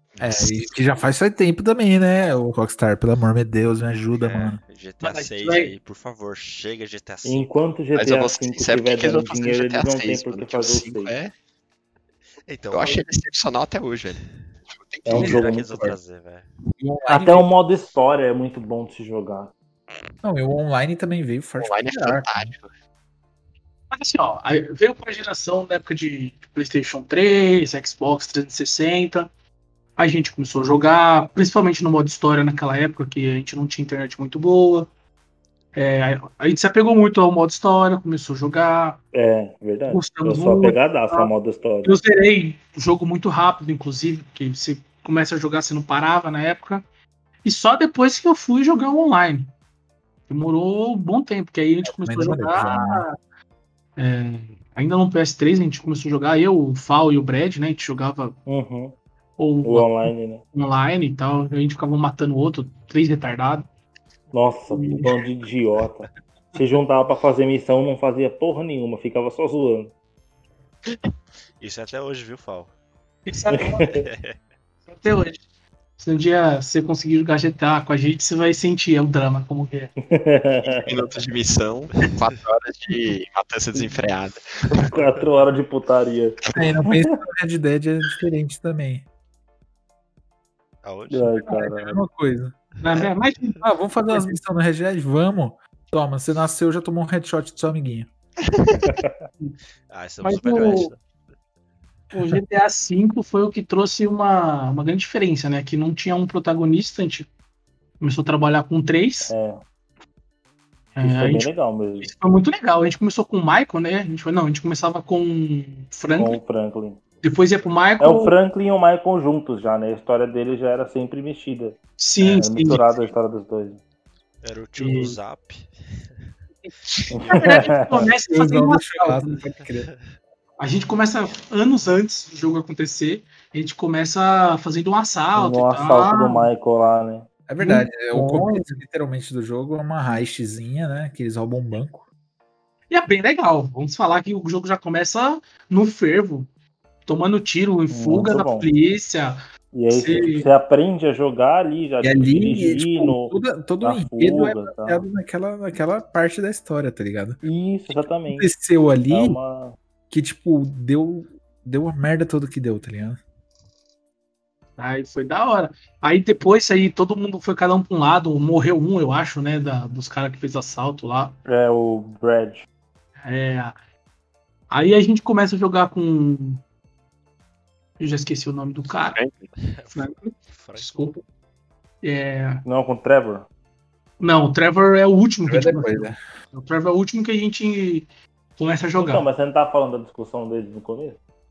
É, e que já faz faz tempo também, né? O Rockstar, pelo amor de Deus, me ajuda, É, mano. GTA Mas 6 vai- aí, por favor, chega GTA 6. Enquanto Mas eu GTA vou V ser sincero, por que estiver que eles assim, dando vão fazer dinheiro, um eles GTA não têm 6? por mano? que Que o fazer o 5 6. é. Então, Eu achei ele excepcional até hoje, velho. Tipo, tem que É um que ver. jogo será que muito eles vão forte. trazer, velho? Até o modo história é muito bom de se jogar. Não, e o online também veio forte. Online é pra caralho. fantástico. Mas assim, ó, aí veio com a geração na época de PlayStation 3, Xbox 360. A gente começou a jogar, principalmente no modo história naquela época, que a gente não tinha internet muito boa. É, a gente se apegou muito ao modo história, começou a jogar, É, verdade. Eu gostamos sou muito. apegadaço ao modo história. Eu zerei o jogo muito rápido, inclusive, porque você começa a jogar, você não parava na época. E só depois que eu fui jogar o online. Demorou um bom tempo, porque aí a gente começou a também demorou, jogar. é, ainda no PS3 a gente começou a jogar, eu, o Fal e o Brad, né? A gente jogava Uhum. O ou online, né? online e tal, a gente ficava um matando o outro, três retardados. Nossa, um bando de idiota. Se juntava pra fazer missão, não fazia porra nenhuma, ficava só zoando. Isso é até hoje, viu, Fal? Até hoje. Se um dia você conseguir jogar GTA com a gente, você vai sentir é o drama como que é. 15 minutos de missão, 4 horas de matança desenfreada. Quatro horas de putaria. Aí não pensa que o Red Dead é diferente também. Aonde? Ai, É a caralho. mesma coisa. Né? Mas Ah, vamos fazer umas missões no Red Dead? Vamos. Toma, você nasceu, já tomou um headshot do seu amiguinho. Ah, esse é o Mas Super o- West, né? O GTA V foi o que trouxe uma, uma grande diferença, né? Que não tinha um protagonista, a gente começou a trabalhar com três. É, É, isso a foi bem gente- legal mesmo. isso foi muito legal. A gente começou com o Michael, né? A gente foi, não, a gente começava com o Com Franklin, o Franklin. depois ia pro É o Michael. Franklin e o Michael juntos já, né? A história dele já era sempre mexida. sim, Era sim. misturada a história dos dois. Era o tio do Zap. Na É, verdade, a gente tipo, começa Deus fazendo não uma deixa eu lá, troca, né? não pode crer. A gente começa anos antes do jogo acontecer, a gente começa fazendo um assalto No e tal. assalto do Michael lá, né? É verdade, é o Muito bom. começo literalmente do jogo é uma heistzinha, né? Que eles roubam um banco. E é bem legal. Vamos falar que o jogo já começa no fervo, tomando tiro e Muito fuga da bom. polícia. E aí Sim. você aprende a jogar ali, já E ali, dirigir tipo, no, toda- todo o Tá na enredo é fuga tá? e tal. baseado naquela, naquela parte da história, tá ligado? Isso, exatamente. Aconteceu ali É uma... que, tipo, deu, deu a merda toda que deu, tá ligado? Aí foi da hora. Aí depois aí todo mundo foi cada um pra um lado, morreu um, eu acho, né? da- dos caras que fez assalto lá. É o Brad. É. Aí a gente começa a jogar com. Eu já esqueci o nome do cara. Frank. Desculpa. É, Não, com o Trevor. Não, o Trevor é o último que a gente Depois, né? O Trevor é o último que a gente começa a jogar. Então, mas você não tá falando da discussão deles no começo?